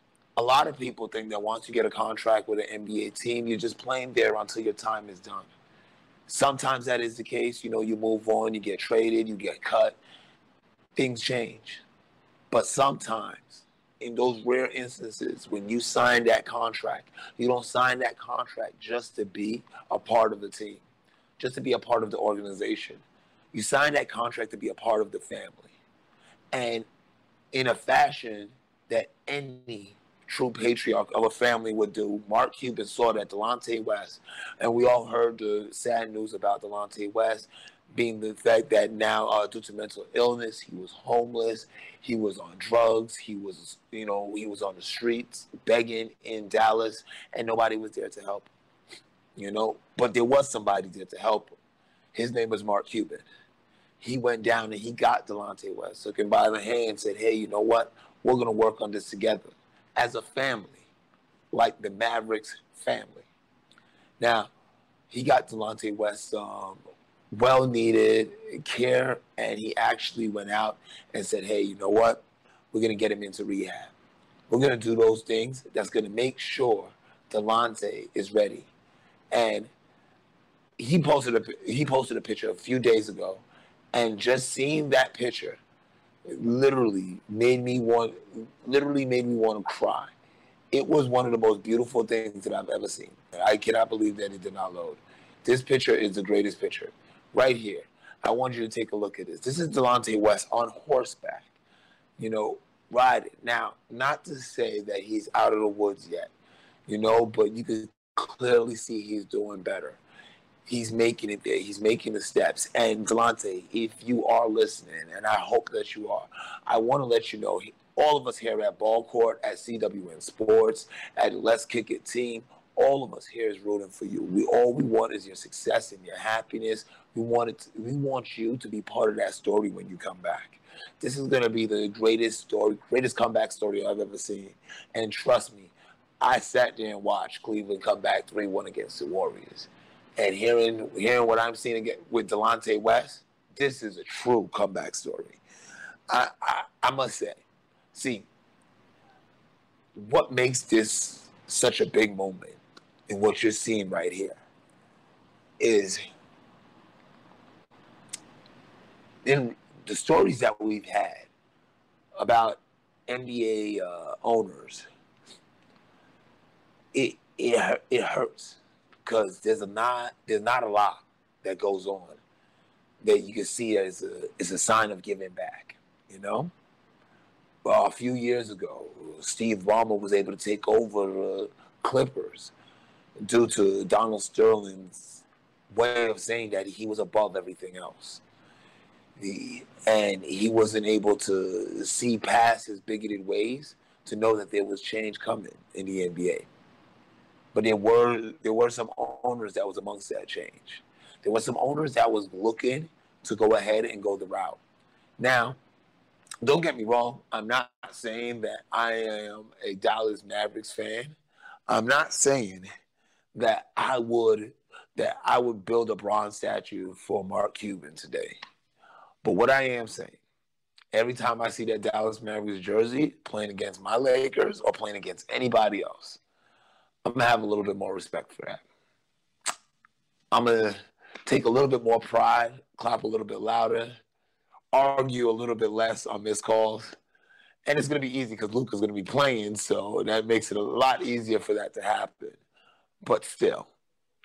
a lot of people think that once you get a contract with an NBA team, you're just playing there until your time is done. Sometimes that is the case. You know, you move on, you get traded, you get cut, things change. But sometimes, in those rare instances, when you sign that contract, you don't sign that contract just to be a part of the team, just to be a part of the organization. You sign that contract to be a part of the family. And in a fashion that any true patriarch of a family would do. Mark Cuban saw that Delonte West, and we all heard the sad news about Delonte West being the fact that now, uh, due to mental illness, he was homeless, he was on drugs, he was, you know, he was on the streets begging in Dallas, and nobody was there to help him, you know. But there was somebody there to help him. His name was Mark Cuban. He went down and he got Delonte West, took him by the hand, said, "Hey, you know what? We're gonna work on this together." as a family, like the Mavericks family. Now, he got Delonte West um, well needed care, and he actually went out and said, Hey, you know what? We're to get him into rehab. We're to do those things that's to make sure Delonte is ready. And he posted a he posted a picture a few days ago, and just seeing that picture literally made me want literally made me want to cry. It was one of the most beautiful things that I've ever seen. I cannot believe that it did not load. This picture is the greatest picture. Right here. I want you to take a look at this. This is Delonte West on horseback, you know, riding. Now, not to say that he's out of the woods yet, you know, but you can clearly see he's doing better he's making it there. He's making the steps. And Delonte, if you are listening, and I hope that you are, I want to let you know all of us here at Ball Court, at CWN Sports, at Let's Kick It Team, all of us here is rooting for you. We all we want is your success and your happiness. We want it. To, we want you to be part of that story when you come back. This is going to be the greatest story, greatest comeback story I've ever seen. And trust me, I sat there and watched Cleveland come back 3 1 against the Warriors and hearing hearing what I'm seeing again with Delonte West, this is a true comeback story. I, I, I must say, see, what makes this such a big moment in what you're seeing right here is in the stories that we've had about NBA uh, owners. It it it hurts because there's a not there's not a lot that goes on that you can see as a as a sign of giving back. You know, well, a few years ago, Steve Ballmer was able to take over the Clippers due to Donald Sterling's way of saying that he was above everything else. The, and he wasn't able to see past his bigoted ways to know that there was change coming in the NBA. But there were there were some owners that was amongst that change. There were some owners that was looking to go ahead and go the route. Now, don't get me wrong. I'm not saying that I am a Dallas Mavericks fan. I'm not saying that I would that I would build a bronze statue for Mark Cuban today. But what I am saying, every time I see that Dallas Mavericks jersey playing against my Lakers or playing against anybody else, I'm gonna have a little bit more respect for that. I'm gonna take a little bit more pride, clap a little bit louder, argue a little bit less on missed calls. And it's going to be easy because Luka's going to be playing, so that makes it a lot easier for that to happen. But still,